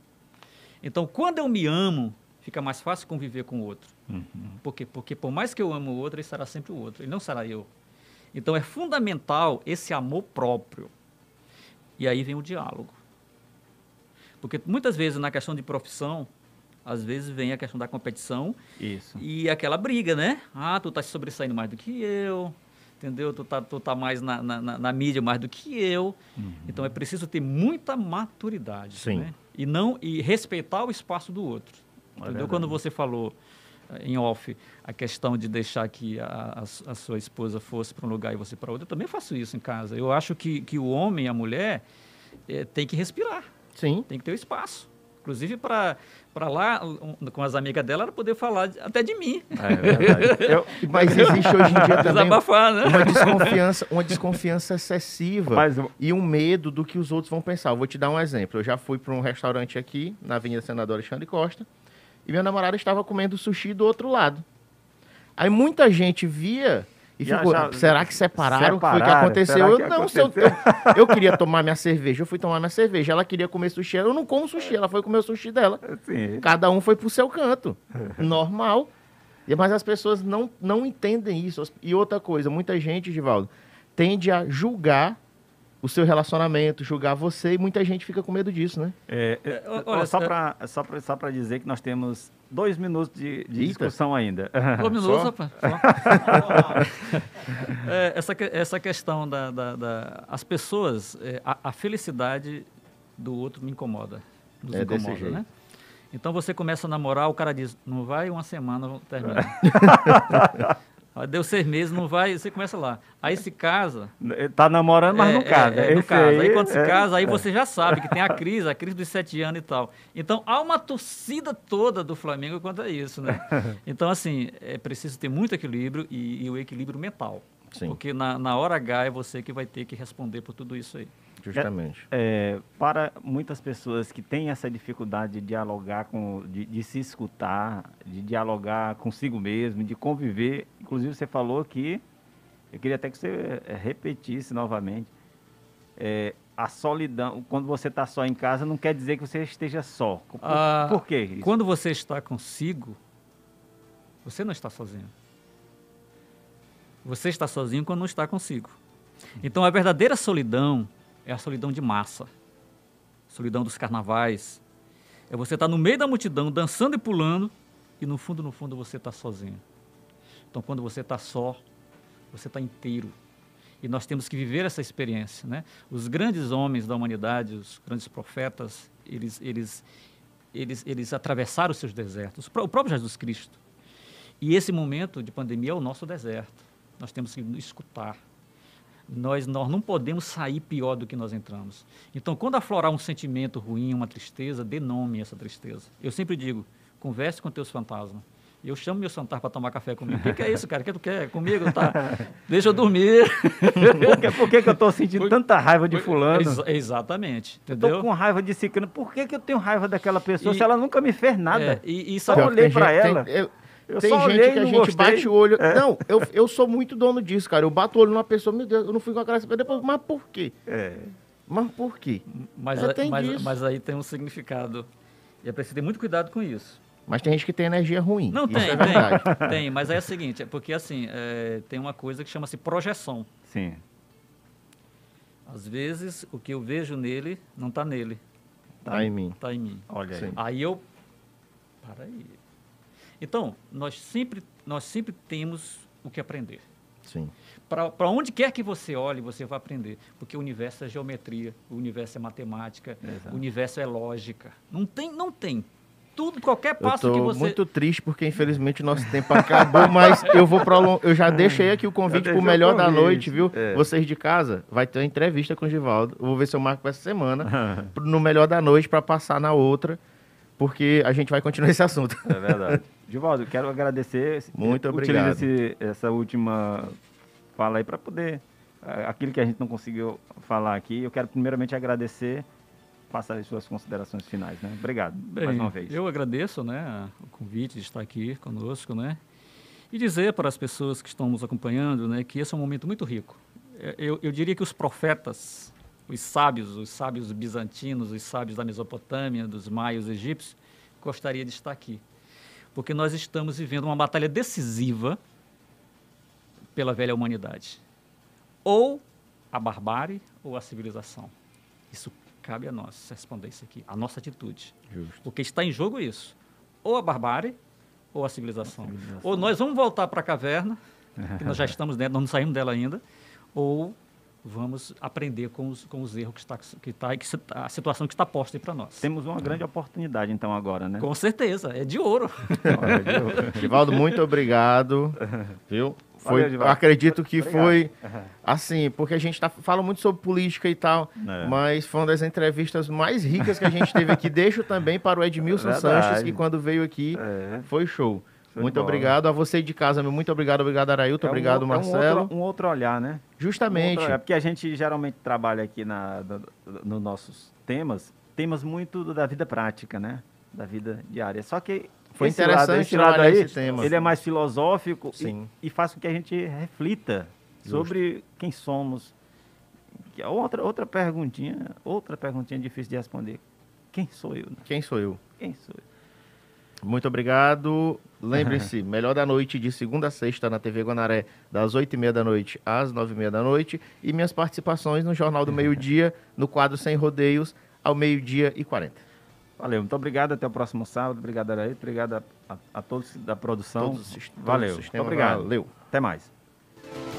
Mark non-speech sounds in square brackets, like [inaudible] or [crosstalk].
Então, quando eu me amo, fica mais fácil conviver com o outro. Uhum. Por quê? Porque por mais que eu amo o outro, ele será sempre o outro, ele não será eu. Então, é fundamental esse amor próprio. E aí vem o diálogo. Porque muitas vezes na questão de profissão, às vezes vem a questão da competição Isso. e aquela briga, né? Ah, tu tá se sobressaindo mais do que eu, entendeu? Tu tá, tu tá mais na, na, na mídia mais do que eu. Uhum. Então é preciso ter muita maturidade, Sim. né? E não e respeitar o espaço do outro. É entendeu? Quando você falou eh, em off a questão de deixar que a, a, a sua esposa fosse para um lugar e você para outro, eu também faço isso em casa. Eu acho que, que o homem e a mulher é, tem que respirar. Sim. Tem que ter o espaço. Inclusive para lá, um, com as amigas dela, ela poder falar de, até de mim. É, verdade. [laughs] Eu, mas existe hoje em dia também Desabafar, né? uma, desconfiança, uma desconfiança excessiva mas, e um medo do que os outros vão pensar. Eu vou te dar um exemplo. Eu já fui para um restaurante aqui, na Avenida Senador Alexandre Costa, e minha namorada estava comendo sushi do outro lado. Aí muita gente via e ficou, já, será que separaram? separaram? Foi o que aconteceu? Que eu, não, aconteceu? Eu, [laughs] eu, queria tomar minha cerveja, eu fui tomar minha cerveja. Ela queria comer sushi, eu não como sushi, ela foi comer o sushi dela. Sim. Cada um foi pro seu canto. [laughs] Normal. Mas as pessoas não, não entendem isso. E outra coisa, muita gente, Givaldo, tende a julgar o seu relacionamento, julgar você, e muita gente fica com medo disso, né? É, é, olha, só para só só dizer que nós temos dois minutos de, de discussão ainda. Dois [laughs] minutos, rapaz. [laughs] é, essa, essa questão da, da, da as pessoas, é, a, a, felicidade do outro me incomoda. Nos é incomoda, desse jeito. né? Então você começa a namorar, o cara diz, não vai uma semana, termina. [laughs] Deu seis meses, não vai, você começa lá. Aí se casa. Tá namorando, mas é, não casa. É, é, não casa. Aí, aí quando se é, casa, aí é. você já sabe que tem a crise, a crise dos sete anos e tal. Então há uma torcida toda do Flamengo quanto a isso, né? [laughs] Então, assim, é preciso ter muito equilíbrio e, e o equilíbrio mental. Sim. Porque na, na hora H é você que vai ter que responder por tudo isso aí. Justamente. É, é, para muitas pessoas que têm essa dificuldade de dialogar com, de, de, se escutar, de dialogar consigo mesmo, de conviver. Inclusive você falou que eu queria até que você é, repetisse novamente. É, a solidão, quando você está só em casa, não quer dizer que você esteja só. Por, ah, por quê? Isso? Quando você está consigo, você não está sozinho. Você está sozinho quando não está consigo. Então a verdadeira solidão é a solidão de massa, solidão dos carnavais. É você estar tá no meio da multidão, dançando e pulando, e no fundo, no fundo, você está sozinho. Então, quando você está só, você está inteiro. E nós temos que viver essa experiência. Né? Os grandes homens da humanidade, os grandes profetas, eles, eles, eles, eles atravessaram os seus desertos. O próprio Jesus Cristo. E esse momento de pandemia é o nosso deserto. Nós temos que escutar, nós, nós não podemos sair pior do que nós entramos. Então, quando aflorar um sentimento ruim, uma tristeza, dê nome a essa tristeza. Eu sempre digo, converse com teus fantasmas. Eu chamo meus fantasmas para tomar café comigo. O que, que, é isso, cara? O que tu quer comigo? Tá? Deixa eu dormir. [laughs] por, que, por que, que eu estou sentindo tanta raiva de fulano? Ex exatamente. Tô com raiva de ciclano. Por que, que eu tenho raiva daquela pessoa e, se ela nunca me fez nada? É, e, e só eu olhei para ela. Tem, eu, eu tem gente que a gente gostei. bate o olho. É. Não, eu, eu sou muito dono disso, cara. Eu bato o olho numa pessoa, meu Deus, eu não fui com a cara depois. Mas por quê? É. Mas por quê? Mas, é, mas, mas, aí tem um significado. E é preciso ter muito cuidado com isso. Mas tem gente que tem energia ruim. Não, tem, é tem, [laughs] tem. Mas é o seguinte, é porque assim, é, tem uma coisa que chama-se projeção. Sim. Às vezes, o que eu vejo nele, não está nele. Está tá em mim. Está em mim. Olha aí. Aí eu... Para aí então, nós sempre, nós sempre temos o que aprender. Sim. Para onde quer que você olhe, você vai aprender. Porque o universo é geometria, o universo é matemática, Exato. o universo é lógica. Não tem, não tem. tudo, qualquer passo eu tô que você. muito triste porque infelizmente o nosso tempo acabou, mas eu vou prolongar. Eu já [laughs] deixei aqui o convite pro melhor da noite, viu? É. Vocês de casa, vai ter uma entrevista com o Givaldo. Eu vou ver se eu marco essa semana [laughs] no melhor da noite para passar na outra, porque a gente vai continuar esse assunto. É verdade. Givaldo, quero agradecer. Muito obrigado. Utilize essa última fala aí para poder aquilo que a gente não conseguiu falar aqui. Eu quero primeiramente agradecer passar as suas considerações finais, né? Obrigado Bem, mais uma vez. Eu agradeço, né, o convite de estar aqui conosco, né? E dizer para as pessoas que estão nos acompanhando, né, que esse é um momento muito rico. É, eu, eu diria que os profetas, os sábios, os sábios bizantinos, os sábios da Mesopotâmia, dos maios egípcios, gostaria de estar aqui. Porque nós estamos vivendo uma batalha decisiva pela velha humanidade. Ou a barbárie ou a civilização. Isso cabe a nós responder isso aqui, a nossa atitude. Justo. Porque está em jogo isso. Ou a barbárie, ou a civilização. A civilização. Ou nós vamos voltar para a caverna, que nós já [laughs] estamos dentro, nós não saímos dela ainda, ou vamos aprender com os, com os erros que está, que está que a situação que está posta aí para nós. Temos uma grande oportunidade então agora, né? Com certeza, é de ouro. Rivaldo, [laughs] muito obrigado, viu? Foi, Valeu, acredito que Obrigado. foi assim, porque a gente tá, fala muito sobre política e tal, é. mas foi uma das entrevistas mais ricas que a gente teve aqui. Deixo também para o Edmilson é Sanches, que quando veio aqui é. foi show. Foi muito bom. obrigado a você de casa, meu. Muito obrigado, obrigado, Arailton. É obrigado, um, Marcelo. É um outro, um outro, olhar, né? Justamente. Um é porque a gente geralmente trabalha aqui na, nos no nossos temas, temas muito da vida prática, né? Da vida diária. Só que foi esse interessante lado, lado aí, esse tema. Ele é mais filosófico Sim. E, e faz com que a gente reflita Justo. sobre quem somos. Outra, outra perguntinha, outra perguntinha difícil de responder. Quem sou eu? Né? Quem sou eu? Quem sou eu? Muito obrigado. Lembre-se, [laughs] melhor da noite de segunda a sexta na TV Guanaré, das oito e meia da noite às nove e meia da noite. E minhas participações no Jornal do Meio Dia, no quadro Sem Rodeios, ao meio-dia e quarenta. Valeu, muito obrigado. Até o próximo sábado. Obrigado, Araí. Obrigado a, a, a, todos da produção. Todos, todos Valeu. Muito obrigado. Valeu. Até mais.